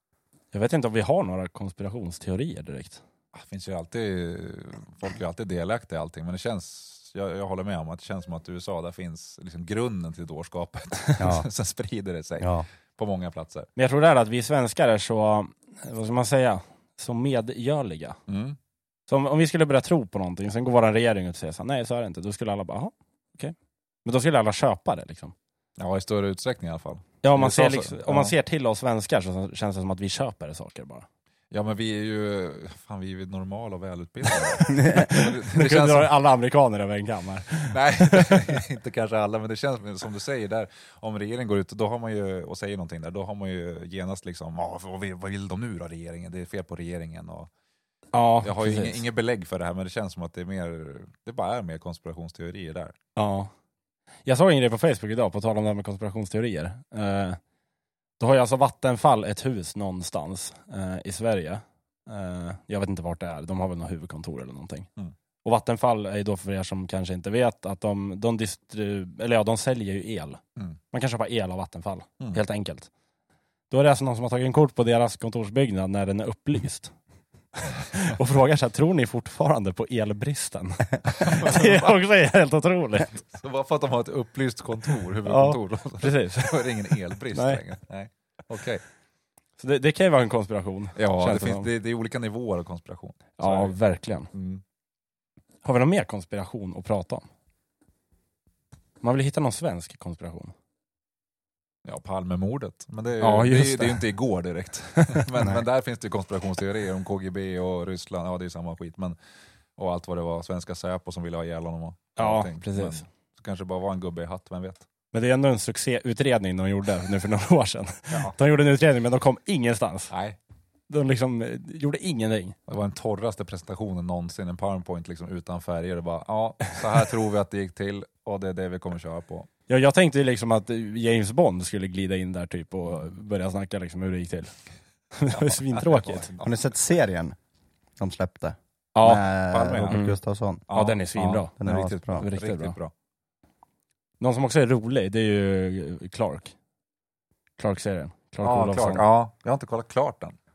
Jag vet inte om vi har några konspirationsteorier direkt. Det finns ju alltid, folk är ju alltid delaktiga i allting, men det känns, jag, jag håller med om att det känns som att i USA, där finns liksom grunden till dårskapet. Ja. Sen sprider det sig Ja. på många platser. Men jag tror det är att vi svenskar är så, vad ska man säga, så medgörliga. Mm. Så om, om vi skulle börja tro på någonting, sen går vår regering ut och säger så här, nej så är det inte. Då skulle alla bara, jaha, okej. Men då skulle alla köpa det liksom. Ja, i större utsträckning i alla fall. Ja, om man, I USA ser, så- liksom, ja. om man ser till oss svenskar så känns det som att vi köper saker bara. Ja men vi är ju, fan vi är ju normala och välutbildade. Men det, Nu det känns kunde som, alla amerikaner över en kammare. nej, inte kanske alla, men det känns som du säger där, om regeringen går ut då har man ju, och säger någonting där, då har man ju genast liksom, "Ja, vad vill- vad vill de nu då regeringen? Det är fel på regeringen. Och Ja, jag har ju precis. inget, inget belägg för det här, men det känns som att det är mer, det bara är mer konspirationsteorier där. Ja. Jag såg en grej på Facebook idag, på tal om det här med konspirationsteorier. Eh, då har ju alltså Vattenfall ett hus någonstans eh, i Sverige. Eh, jag vet inte vart det är, de har väl något huvudkontor eller någonting. Mm. Och Vattenfall är ju då för er som kanske inte vet att de, de, distri- eller ja, de säljer ju el. Mm. Man kan köpa el av Vattenfall, Mm. helt enkelt. Då är det alltså någon som har tagit en kort på deras kontorsbyggnad när den är upplyst. och frågar så här, tror ni fortfarande på elbristen? det är också helt otroligt. Så bara för att de har ett upplyst kontor, huvudkontor, Precis. då är det ingen elbrist Nej. längre. Nej. Okej. Så det, det kan ju vara en konspiration. Känns Ja, det, det som. finns, det, det är olika nivåer av konspiration. Så är det. verkligen. Mm. Har vi någon mer konspiration att prata om? Man vill hitta någon svensk konspiration. Ja, Palmemordet. Men det är ju, Ja, det är, just ju- det är ju inte igår direkt. men, men där finns det ju konspirationsteorier om KGB och Ryssland, ja det är samma skit. Men, och allt vad det var, svenska Säpo som ville ha ihjäl honom och allting. Men, så kanske det bara var en gubbe i hatt, vem vet. Men det är ändå en succéutredning de gjorde nu för några år sedan. Ja. De gjorde en utredning men de kom ingenstans. Nej, De liksom eh, gjorde ingenting. det var den torraste presentationen någonsin, en powerpoint liksom utan färger. Det bara, ja, så här tror vi att det gick till och det är det vi kommer köra på. Jag, jag tänkte ju liksom att eh, James Bond skulle glida in där typ och börja snacka liksom hur det gick till. det var ju svintråkigt. Ja. Har ni sett serien de släppte? Ja, Med Palme, ja. Robert Mm. Gustafsson. ja, den är svinbra. Den Den är är riktigt asbra. bra. Riktigt Riktigt bra. bra. Någon som också är rolig, det är ju Clark. Clark-serien. Clark Ja, Olofsson. klart. ja, jag har inte kollat klart den.